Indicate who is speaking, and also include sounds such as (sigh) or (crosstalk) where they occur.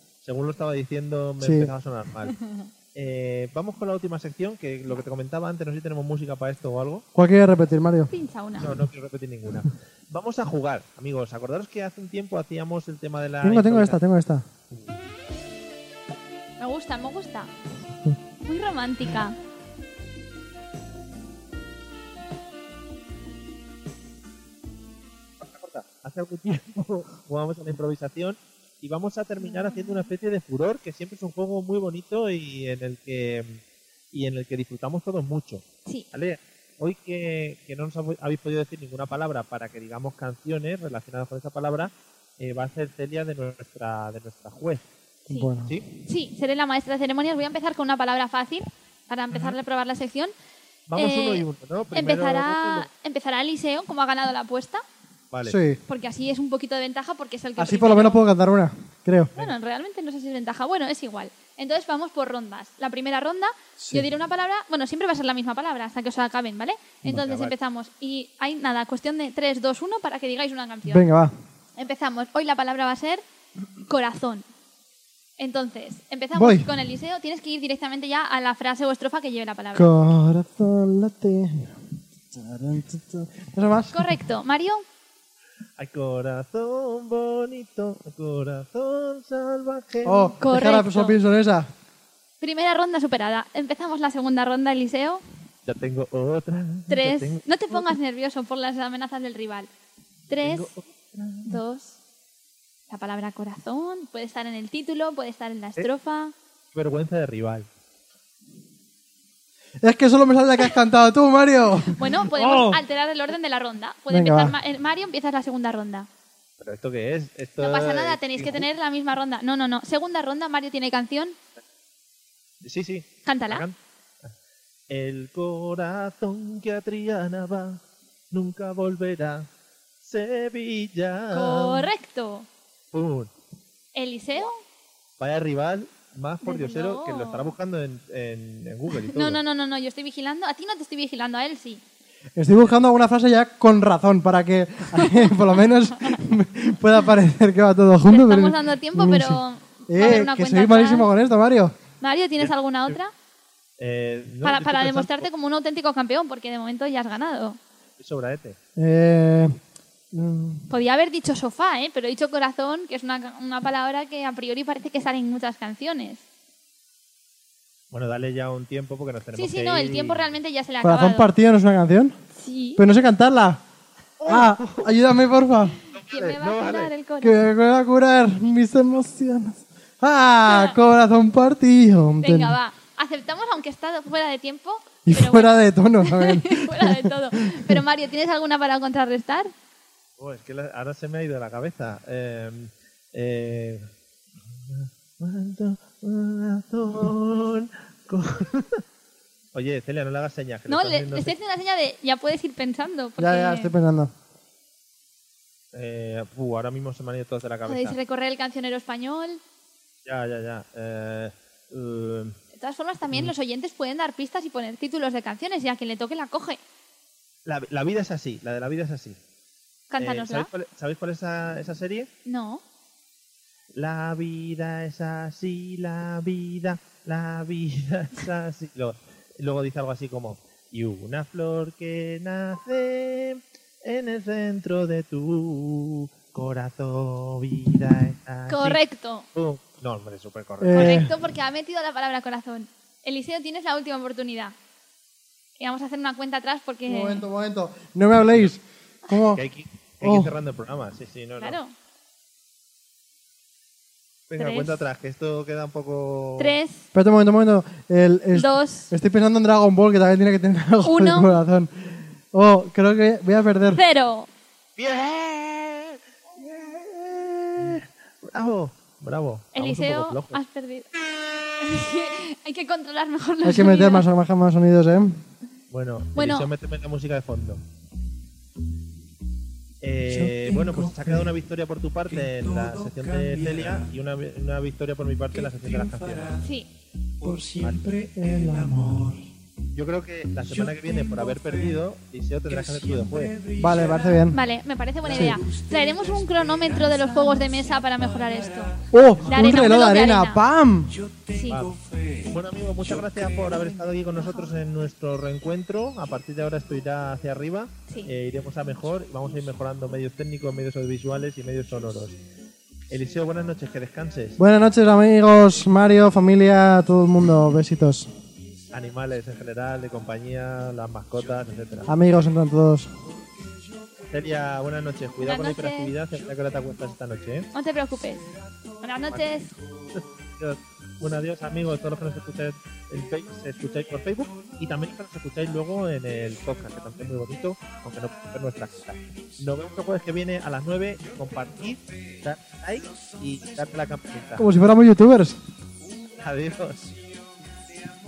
Speaker 1: Según lo estaba diciendo, me
Speaker 2: Sí.
Speaker 1: empezaba a sonar mal. Eh, vamos con la última sección, que lo que te comentaba antes, no sé si tenemos música para esto o algo.
Speaker 2: ¿Cuál quieres repetir, Mario?
Speaker 3: Pincha una.
Speaker 1: No, no quiero repetir ninguna. Vamos a jugar, amigos. Acordaros que hace un tiempo hacíamos el tema de la.
Speaker 2: Tengo, tengo esta, tengo esta.
Speaker 3: Me gusta, me gusta. Muy romántica.
Speaker 1: corta. Hace algún tiempo (laughs) jugamos a la improvisación y vamos a terminar haciendo una especie de furor, que siempre es un juego muy bonito y en el que y en el que disfrutamos todos mucho.
Speaker 3: Sí.
Speaker 1: ¿Vale? Hoy que, que no nos hab- habéis podido decir ninguna palabra para que digamos canciones relacionadas con esa palabra, eh, va a ser Celia de nuestra de nuestra juez.
Speaker 3: Sí.
Speaker 2: Bueno.
Speaker 1: ¿Sí?
Speaker 3: Sí, seré la maestra de ceremonias. Voy a empezar con una palabra fácil para empezar a probar la sección.
Speaker 1: Vamos
Speaker 3: Eh,
Speaker 1: uno y uno, ¿no? Primero
Speaker 3: empezará,
Speaker 1: Roque
Speaker 3: empezará Eliseo, como ha ganado la apuesta,
Speaker 1: y Vale.
Speaker 2: Sí.
Speaker 3: porque así es un poquito de ventaja, porque es el que
Speaker 2: Así por lo menos puedo cantar una, creo.
Speaker 3: Bueno, realmente no sé si es ventaja. Bueno, es igual. Entonces vamos por rondas. La primera ronda,
Speaker 2: Sí.
Speaker 3: yo diré una palabra, bueno, siempre va a ser la misma palabra hasta que os acaben, ¿vale? Entonces empezamos. Y hay nada, cuestión de 3, 2, 1 para que digáis una canción.
Speaker 2: Venga, va.
Speaker 3: Empezamos. Hoy la palabra va a ser corazón. Entonces, empezamos
Speaker 2: Voy.
Speaker 3: con Eliseo. Tienes que ir directamente ya a la frase o estrofa que lleve la palabra.
Speaker 2: Corazón late.
Speaker 3: Correcto. Mario,
Speaker 1: Ay, corazón bonito, corazón salvaje.
Speaker 2: Oh,
Speaker 3: Correcto.
Speaker 2: Pienso en esa.
Speaker 3: Primera ronda superada. Empezamos la segunda ronda, Eliseo.
Speaker 1: Ya tengo otra. ya
Speaker 3: Tres.
Speaker 1: tengo
Speaker 3: No te pongas nervioso por las amenazas del rival. Tres, dos. La palabra corazón puede estar en el título, puede estar en la estrofa.
Speaker 1: vergüenza de rival.
Speaker 2: Es que solo me sale la que has cantado tú, Mario.
Speaker 3: Bueno, podemos
Speaker 4: Oh.
Speaker 3: alterar el orden de la ronda. Puede
Speaker 2: Venga,
Speaker 3: empezar
Speaker 2: va.
Speaker 3: Eh, Mario, empiezas la segunda ronda.
Speaker 1: ¿Pero esto qué es? Esto
Speaker 3: No pasa nada, tenéis que tener la misma ronda. No, no, no. Segunda ronda, Mario tiene canción.
Speaker 1: Sí, sí.
Speaker 3: Cántala.
Speaker 1: Can- El corazón que a Triana va nunca volverá. Sevilla.
Speaker 3: Correcto.
Speaker 1: Pum.
Speaker 3: Eliseo.
Speaker 1: Vaya rival más por diosero que lo estará buscando en, en- en Google y todo.
Speaker 3: No, no, no, no, no, yo estoy vigilando. A ti no te estoy vigilando, a él sí.
Speaker 2: Estoy buscando alguna frase ya con razón para que (laughs) por lo menos (laughs) pueda parecer que va todo
Speaker 3: Te
Speaker 2: junto.
Speaker 3: estamos
Speaker 2: pero-
Speaker 3: dando tiempo, (laughs) pero a
Speaker 2: Eh,
Speaker 3: una
Speaker 2: que soy malísimo
Speaker 3: atrás.
Speaker 2: con esto, Mario.
Speaker 3: Mario, ¿tienes alguna otra?
Speaker 1: Eh, no,
Speaker 3: para para demostrarte como un auténtico campeón, porque de momento ya has ganado.
Speaker 1: Sobraete.
Speaker 2: Eh,
Speaker 3: Podía haber dicho sofá, ¿eh? pero he dicho corazón, que es una, una palabra que a priori parece que sale en muchas canciones.
Speaker 1: Bueno, dale ya un tiempo porque nos tenemos
Speaker 3: Sí, sí,
Speaker 1: que
Speaker 3: no,
Speaker 1: ir
Speaker 3: el tiempo
Speaker 1: y-
Speaker 3: realmente ya se le ha
Speaker 2: Corazón
Speaker 3: acabado.
Speaker 2: partido no es una canción.
Speaker 3: Sí.
Speaker 2: Pero no sé cantarla. Ah, ayúdame, porfa.
Speaker 3: ¿Quién me va
Speaker 1: no
Speaker 3: a
Speaker 1: vale.
Speaker 3: curar el corazón?
Speaker 2: Que me voy a curar mis emociones. Ah, (laughs) corazón partido.
Speaker 3: Venga, va. Aceptamos aunque está fuera de tiempo.
Speaker 2: Y fuera de tono también.
Speaker 3: bueno, (laughs) fuera de todo. Pero Mario, ¿tienes alguna para contrarrestar?
Speaker 1: Oh, es que la- ahora se me ha ido de la cabeza. Eh, eh, con- Oye, Celia, no le hagas señas. que
Speaker 3: No,
Speaker 1: estás
Speaker 3: le, estoy haciendo una seña de ya puedes ir pensando. Porque
Speaker 2: Ya, ya, estoy pensando.
Speaker 1: Eh, uh, ahora mismo se me han ido todos de la
Speaker 3: podéis
Speaker 1: cabeza.
Speaker 3: recorrer el cancionero español.
Speaker 1: Ya, ya, ya. Eh, eh,
Speaker 3: De todas formas,
Speaker 1: Mm.
Speaker 3: también los oyentes pueden dar pistas y poner títulos de canciones y a quien le toque la coge.
Speaker 1: la, la vida es así, la de la vida es así. Eh,
Speaker 3: Cántanosla.
Speaker 1: ¿sabéis, cuál, sabéis cuál es esa, esa serie?
Speaker 3: No.
Speaker 1: La vida es así, la vida, la vida (laughs) es así. Luego, luego dice algo así como, y una flor que nace en el centro de tu corazón, vida es así.
Speaker 3: Correcto.
Speaker 1: No, hombre, súper correcto.
Speaker 2: Eh,
Speaker 3: Correcto, porque ha metido la palabra corazón. Eliseo, tienes la última oportunidad. Y vamos a hacer una cuenta atrás porque...
Speaker 2: Un momento, un momento. No me habléis. ¿Cómo?
Speaker 1: Que hay que, ir
Speaker 2: Oh.
Speaker 1: cerrando el programa, sí, sí, no, no.
Speaker 3: Claro.
Speaker 1: Venga,
Speaker 3: Tres.
Speaker 1: cuenta atrás, que esto queda un poco...
Speaker 3: Tres,
Speaker 2: Espérate un momento, un momento. El,
Speaker 3: dos,
Speaker 2: Estoy pensando en Dragon Ball, que también tiene que tener algo
Speaker 3: Uno.
Speaker 2: de corazón. Oh, creo que voy a perder.
Speaker 3: cero.
Speaker 1: ¡Bien! ¡Bien! ¡Bravo! Bravo.
Speaker 3: Eliseo, has perdido. (laughs) Hay que controlar mejor los
Speaker 2: Hay que meter
Speaker 3: sonidos.
Speaker 2: más, más, más sonidos, ¿eh?
Speaker 1: Bueno,
Speaker 3: Bueno.
Speaker 1: Eliseo, méteme la música de fondo. Eh, bueno, pues se ha quedado una victoria por tu parte en la sección de Celia y una, una victoria por mi parte en la sección de las canciones.
Speaker 3: Sí.
Speaker 5: por siempre el amor.
Speaker 1: Yo creo que la semana que viene, por haber perdido, Eliseo tendrás que hacer de juez.
Speaker 2: Vale, parece bien.
Speaker 3: Vale, me parece buena idea. Traeremos un cronómetro de los juegos de mesa para mejorar esto.
Speaker 2: ¡Oh!
Speaker 3: De
Speaker 2: un
Speaker 3: arena,
Speaker 2: reloj
Speaker 3: un
Speaker 2: de
Speaker 3: reloj de
Speaker 2: arena.
Speaker 3: arena.
Speaker 2: ¡Pam!
Speaker 3: Sí.
Speaker 1: Bueno, amigo, muchas gracias por haber estado aquí con nosotros en nuestro reencuentro. A partir de ahora esto irá hacia arriba.
Speaker 3: Sí.
Speaker 1: Eh, iremos a mejor. Vamos a ir mejorando medios técnicos, medios audiovisuales y medios sonoros. Eliseo, buenas noches, que descanses.
Speaker 2: Buenas noches, amigos, Mario, familia, todo el mundo. Besitos.
Speaker 1: Animales en general, de compañía, las mascotas, etcétera.
Speaker 2: Amigos, entran todos.
Speaker 1: Celia, buenas noches. Cuidado
Speaker 3: Buenas
Speaker 1: con la hiperactividad. ¿A qué hora te acuestas esta noche? ¿eh?
Speaker 3: No te preocupes. Buenas noches. (laughs)
Speaker 1: Adiós. Bueno, adiós amigos, todos los que nos escucháis, en escucháis por Facebook y también los que nos escucháis luego en el podcast, que también es muy bonito, aunque no ver nuestra cara. Nos vemos el jueves que viene a las 9, compartid, dar like y darle la campanita.
Speaker 2: Como si fuéramos youtubers.
Speaker 1: Adiós.